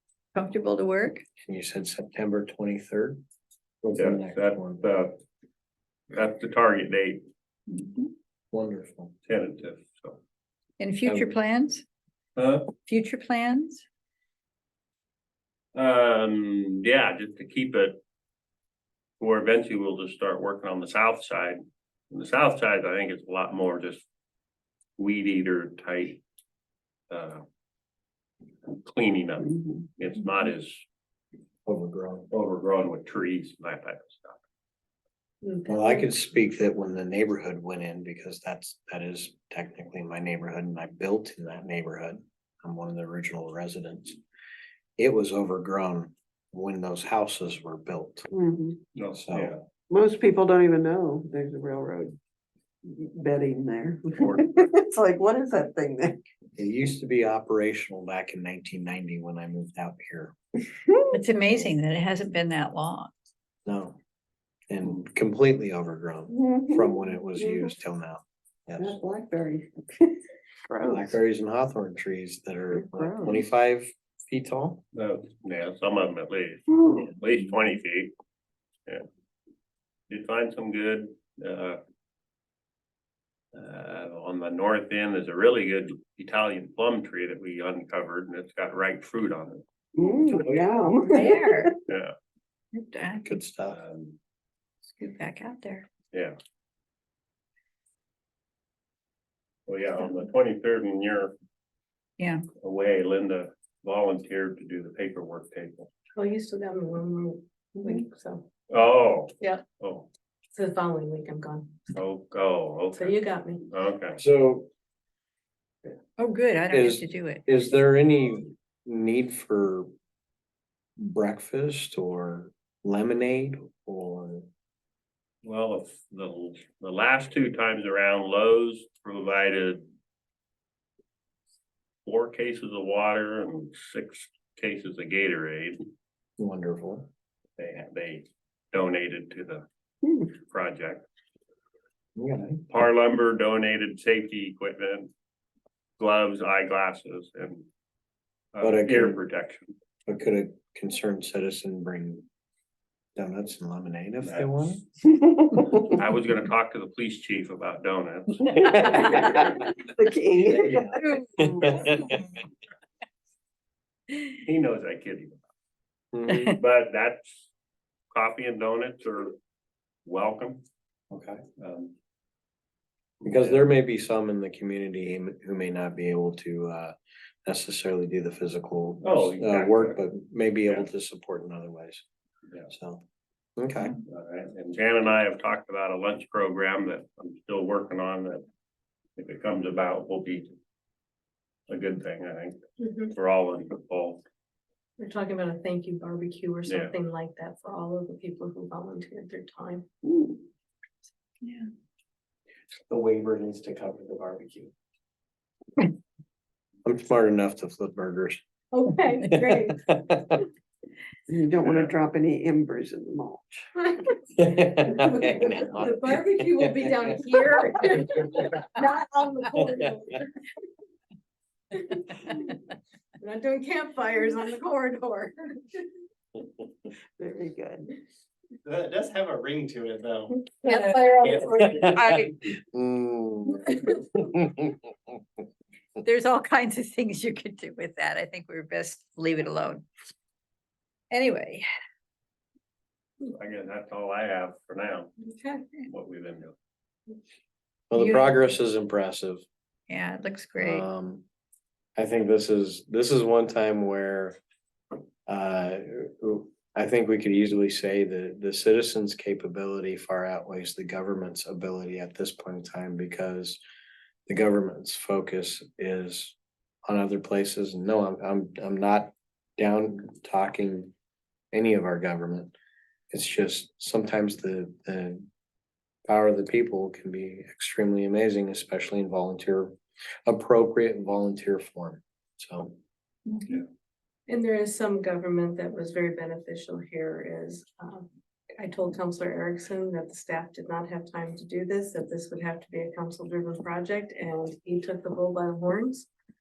comfortable to work. And you said September twenty-third? Yeah, that one, that. That's the target date And Wonderful. tentative, so. future plans, Huh? future plans? Um, yeah, just to keep it. Or eventually we'll just start working on the south side. On The south side, I think it's a lot more just. Weed eater type. Uh. Cleaning up. It's not as Overgrown. overgrown with trees and that type of stuff. Well, I could speak that when the neighborhood went in, because that's, that is technically my neighborhood and I built in that neighborhood. I'm one of the original residents. It was overgrown when those houses were built, Mhm. No, so. Most people don't even know there's a railroad bedding there. Or- It's like, what is that thing there? It used to be operational back in nineteen ninety when I moved out here. It's amazing that it hasn't been that long. No. And completely overgrown from when it Mm-hmm. was used till now. Yes. That blackberry. Gross. Blackberries and hawthorn trees that are what, Gross. twenty-five feet tall. No, yeah, some of them at least, Hmm. at least twenty feet. Yeah. Did find some good, uh. Uh, on the north end, there's a really good Italian plum tree that we uncovered and it's got ripe fruit on it. Mm, yum. There. uh, Yeah. Let's Good stuff. Um, Scoot back out there. yeah. Well, yeah, on the twenty-third when you're. Yeah. Away, Linda volunteered to do the paperwork table. Well, you still got me one more week, so Oh. Yeah. Oh, it's the following week I'm gone. oh, oh, So okay, you got me. okay. So Oh, good. I don't have Is- to do it. is there any need for breakfast or lemonade or? Well, if the, the last two times around Lowe's provided. Four cases of water and six cases of Gatorade. Wonderful. They, they donated to Hmm. the project. Yeah, Par Lumber donated safety equipment, gloves, eyeglasses and. uh, But I can- ear protection. but could a concerned citizen bring donuts and lemonade if they want? I was gonna talk to the police chief about donuts. The king. He knows I kid him. Mhm, But that's coffee and donuts are welcome. Okay, Um, because there may be some in the community who- who may not be able to uh necessarily do the physical. Oh, uh, exactly. Work, but may be able to support in other ways. Yeah. So, okay, all right, uh, And Jan and I have talked about a lunch program that I'm still working on that if it comes about will be a good thing, I think, Mhm. for all involved. We're talking about a thank you barbecue or Yeah. something like that for all of the people who volunteered their time. Hmm. The waiver needs to cover the barbecue. I'm smart enough to flip burgers. Okay, great. You don't want to drop any embers in the mulch. The barbecue will be down here. Not on the corridor. We're not doing campfires on the corridor. Very good. That does have a ring to it, though. Campfire on the corridor. I- Mm. There's all kinds of things you could do with that. I think we're best leave it alone. Anyway, I guess that's all I have for now, Okay. what we've been doing. Well, the You- progress is impressive. yeah, it looks great. Um, I think this is, this is one time where. Uh, I think we could easily say that the citizens' capability far outweighs the government's ability at this point in time because. The government's focus is on other places. No, I'm, I'm, I'm not down talking any of our government. It's just sometimes the, the power of the people can be extremely amazing, especially in volunteer appropriate volunteer form, so. And there is some government that was very beneficial here is, um, I told Counselor Erickson that the staff did not have time to do this, that this would have to be a council driven project, and he took the bull by the horns.